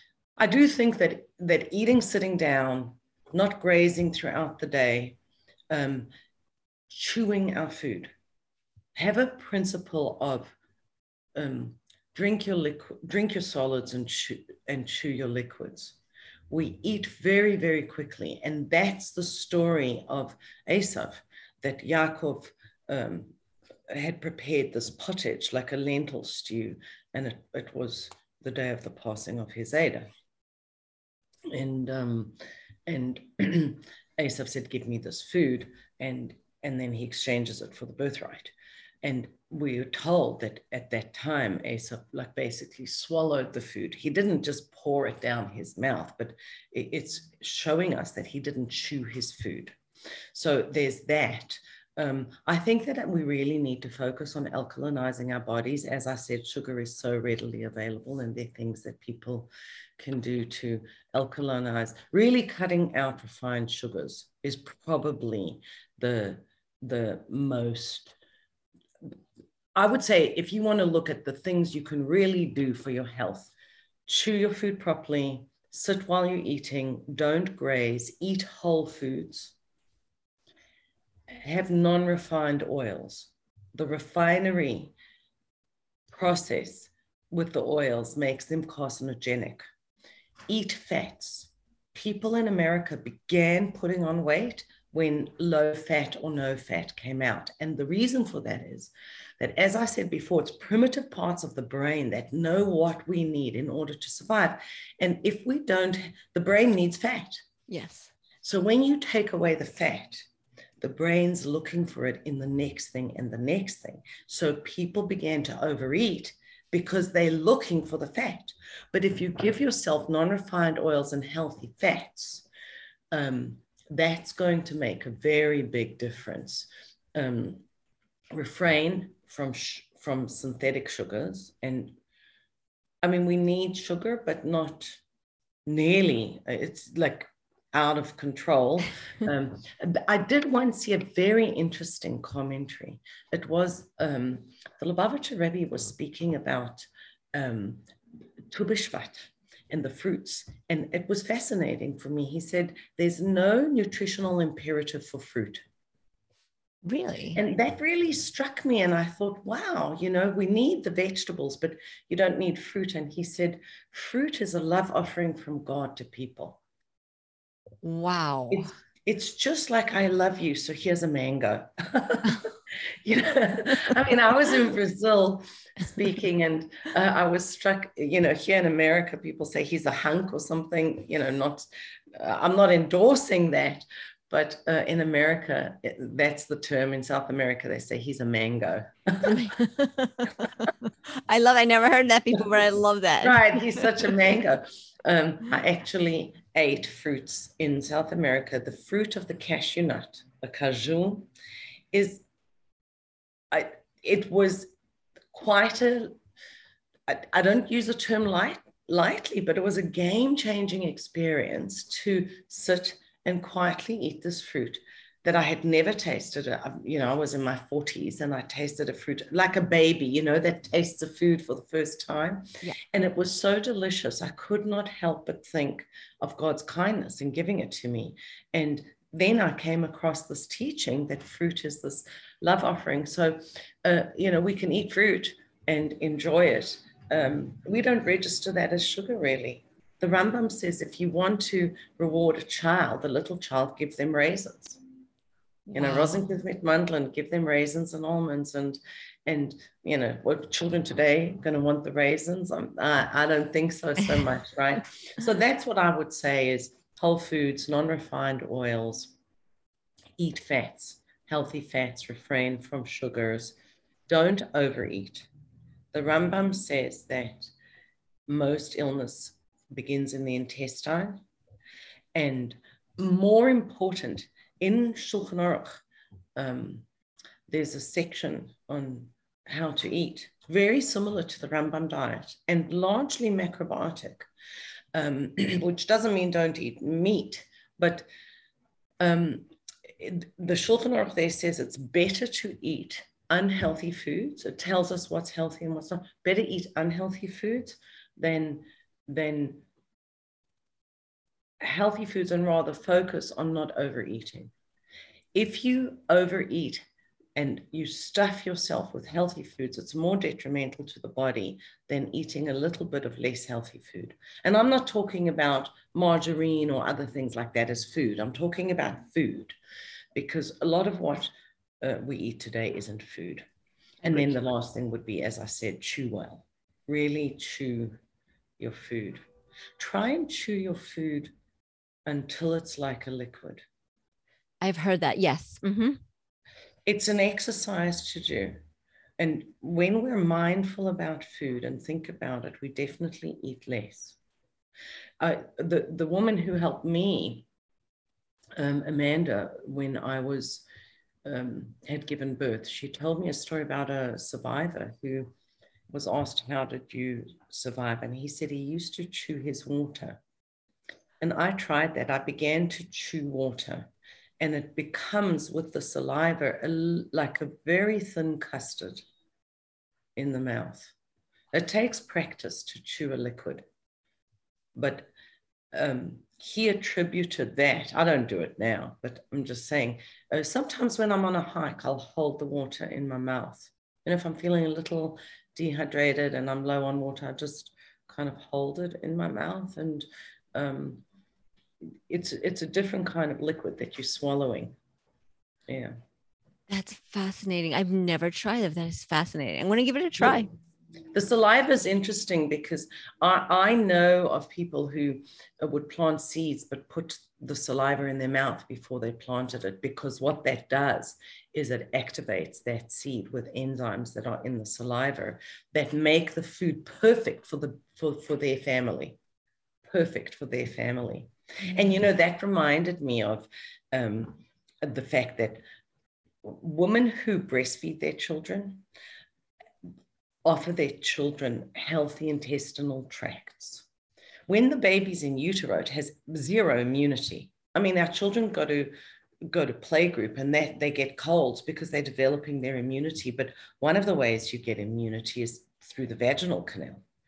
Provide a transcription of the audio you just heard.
i do think that that eating sitting down not grazing throughout the day um, chewing our food. Have a principle of um, drink your liquid drink your solids and chew and chew your liquids we eat very, very quickly. And that's the story of Esav, that Yaakov um, had prepared this pottage like a lentil stew, and it, it was the day of the passing of his Ada. And, um, and Esav said, Give me this food. And, and then he exchanges it for the birthright. And we were told that at that time, Esav like basically swallowed the food. He didn't just pour it down his mouth, but it, it's showing us that he didn't chew his food. So there's that. Um, I think that we really need to focus on alkalinizing our bodies. As I said, sugar is so readily available, and there are things that people can do to alkalinize. Really, cutting out refined sugars is probably the the most I would say if you want to look at the things you can really do for your health, chew your food properly, sit while you're eating, don't graze, eat whole foods, have non refined oils. The refinery process with the oils makes them carcinogenic. Eat fats. People in America began putting on weight when low fat or no fat came out. And the reason for that is that, as I said before, it's primitive parts of the brain that know what we need in order to survive. And if we don't, the brain needs fat. Yes. So when you take away the fat, the brain's looking for it in the next thing and the next thing. So people began to overeat because they're looking for the fat. But if you give yourself non refined oils and healthy fats, um, that's going to make a very big difference. Um, refrain from sh- from synthetic sugars and i mean we need sugar but not nearly. It's like out of control. Um, i did once see a very interesting commentary. It was um, the lubavitcher rebbe was speaking about um, Tu B'Shvat and the fruits and it was fascinating for me. He said there's no nutritional imperative for fruit Really? And that really struck me. And I thought, wow, you know, we need the vegetables, but you don't need fruit. And he said, fruit is a love offering from God to people. Wow. It's, it's just like I love you. So here's a mango. you know, I mean, I was in Brazil speaking and uh, I was struck, you know, here in America, people say he's a hunk or something, you know, not, uh, I'm not endorsing that, but uh, in America, it, that's the term. In South America, they say he's a mango. I love. I never heard that before, but I love that. right, he's such a mango. Um, I actually ate fruits in South America. The fruit of the cashew nut, a caju, is. I. It was quite a. I, I don't use the term light lightly, but it was a game changing experience to sit and quietly eat this fruit that I had never tasted. Uh, you know, I was in my 40s and I tasted a fruit like a baby, you know, that tastes of food for the first time. Yeah. And it was so delicious. I could not help but think of God's kindness in giving it to me. And then I came across this teaching that fruit is this love offering. So, uh, you know, we can eat fruit and enjoy it. Um, we don't register that as sugar, really the Rambam says if you want to reward a child, the little child, give them raisins. You know, wow. mit Mandeln, give them raisins and almonds, and and you know, what children today going to want the raisins? I'm, I, I don't think so so much, right? so that's what I would say is whole foods, non-refined oils, eat fats, healthy fats, refrain from sugars, don't overeat. The Rambam says that most illness begins in the intestine. And more important, in Shulchan Aruch, um, there's a section on how to eat, very similar to the Rambam diet and largely macrobiotic, um, which doesn't mean don't eat meat, but um, it, the Shulchan Aruch there says it's better to eat unhealthy foods. It tells us what's healthy and what's not. Better eat unhealthy foods than than healthy foods and rather focus on not overeating. If you overeat and you stuff yourself with healthy foods, it's more detrimental to the body than eating a little bit of less healthy food. And I'm not talking about margarine or other things like that as food. I'm talking about food because a lot of what uh, we eat today isn't food. And then the last thing would be, as I said, chew well. Really chew your food. Try and chew your food until it's like a liquid. I've heard that. Yes. Mm-hmm. It's an exercise to do. And when we're mindful about food and think about it, we definitely eat less. Uh, the, the woman who helped me, um, Amanda, when I was um, had given birth, she told me a story about a survivor who was asked, How did you survive? And he said he used to chew his water and I tried that. I began to chew water, and it becomes with the saliva a, like a very thin custard in the mouth. It takes practice to chew a liquid, but um, he attributed that. I don't do it now, but I'm just saying. Uh, sometimes when I'm on a hike, I'll hold the water in my mouth, and if I'm feeling a little dehydrated and I'm low on water, I just kind of hold it in my mouth and um, it's it's a different kind of liquid that you're swallowing. Yeah. That's fascinating. I've never tried it. That is fascinating. I'm going to give it a try. The saliva is interesting because I, I know of people who would plant seeds but put the saliva in their mouth before they planted it because what that does is it activates that seed with enzymes that are in the saliva that make the food perfect for the for, for their family. Perfect for their family. And you know, that reminded me of um, the fact that women who breastfeed their children offer their children healthy intestinal tracts. When the baby's in utero, it has zero immunity. I mean, our children go to go to playgroup and that they get colds because they're developing their immunity. But one of the ways you get immunity is through the vaginal canal